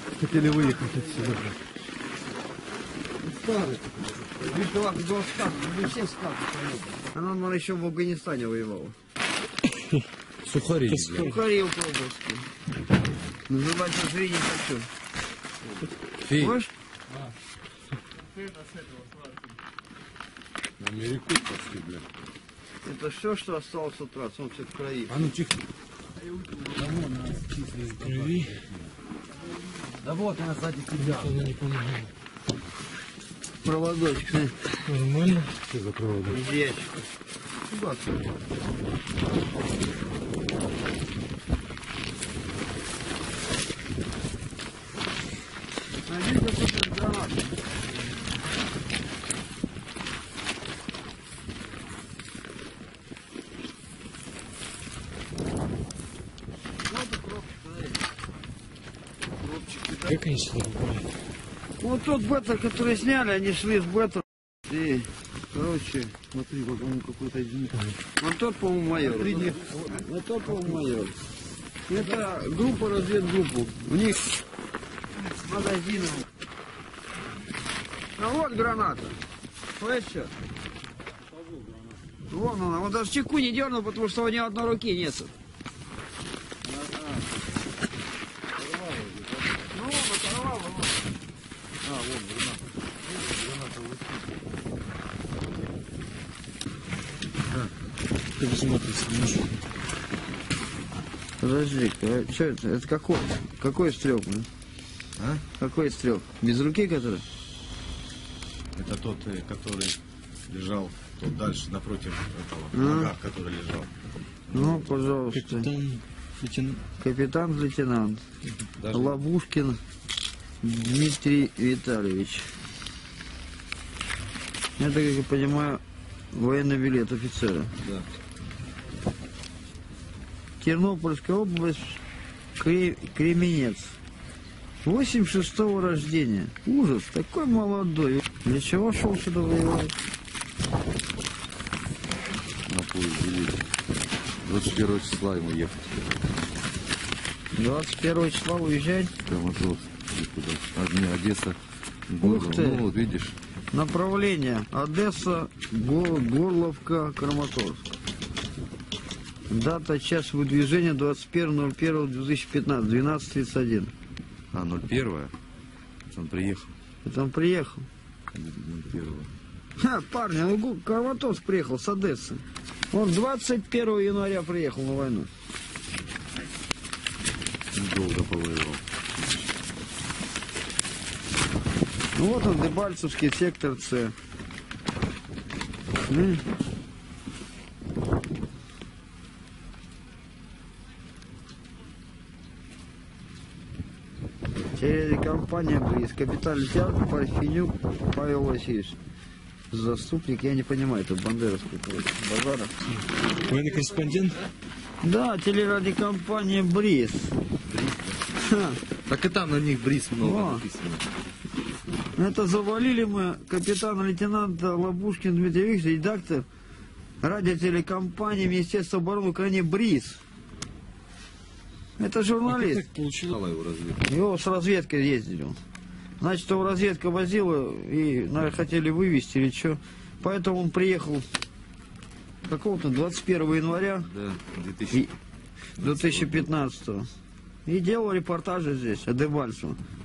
Хотели выехать отсюда. Старый. Битвак до скат, не все скаты. Она, наверное, еще в Афганистане воевала. Сухари. Сухари Укроповские. Называется «Жри не хочу». Фи. Можешь? На Америку пошли, бля. Это все, что осталось с утра. Солнце в крови. А ну тихо. Крови. Да вот она сзади тебя. Она не помогала. Проводочек, смотри, Нормально. Что за провода? из ящика. Вот. Один какой-то гранат. Вот и пробки, смотри. Пробчики, да? Как они сюда попали? Вот тот беттер, который сняли, они шли с беттер. И, короче, смотри, вот он какой-то один. Вот тот, по-моему, майор. Вот тот, по-моему, майор. Это группа разведгруппу. У них с магазином. А вот граната. Слышишь? Вон она. Он даже чеку не дернул, потому что у него одной руки нет. Ну, он оторвал, вот. Как смотрится, не можешь. Подожди, что это? Это какой? Какой стрелк? А? Какой стрелк? Без руки который? Это тот, э, который лежал тот дальше напротив этого А. нога, который лежал. Ну, пожалуйста. Капитан, лейтенант. Капитан-лейтенант Даже Лабушкин Дмитрий Витальевич. Это, как я понимаю, военный билет офицера. да. Тернопольская область, Кре- Кременец. 86-го рождения. Ужас, такой молодой. Для чего шел сюда воевать? на поезде едет. 21 числа ему ехать. 21 числа уезжать. Краматорск. или куда. А, не, Одесса. Ты. Ну, вот видишь. Направление Одесса, Го- Горловка, Краматорск. Дата, час выдвижения 21.01.2015, 12.31. А, 01 Он приехал. Это он приехал. 01 Ха, парни, ну Краматорск приехал с Одессы. Он 21 января приехал на войну. Долго повоевал. Ну вот он, Дебальцевский сектор С. Телекомпания БРИЗ. Капитан лейтенант Парфенюк Павел Васильевич. Заступник, я не понимаю, это бандеровский базара. Военный корреспондент. Да, телерадиокомпания БРИЗ. Ха. Так и там на них бриз много О. написано. Это завалили мы капитана-лейтенанта Лабушкин Дмитрий Викторович, редактор радиотелекомпании Министерства обороны Украины БРИЗ. Это журналист. Так получилось. Мало его разведка. Его с разведкой ездили. он. Значит, его разведка возила и, наверное, хотели вывести или что. Поэтому он приехал какого-то 21 января Да, и 2000. 2015 и делал репортажи здесь о Дебальцево.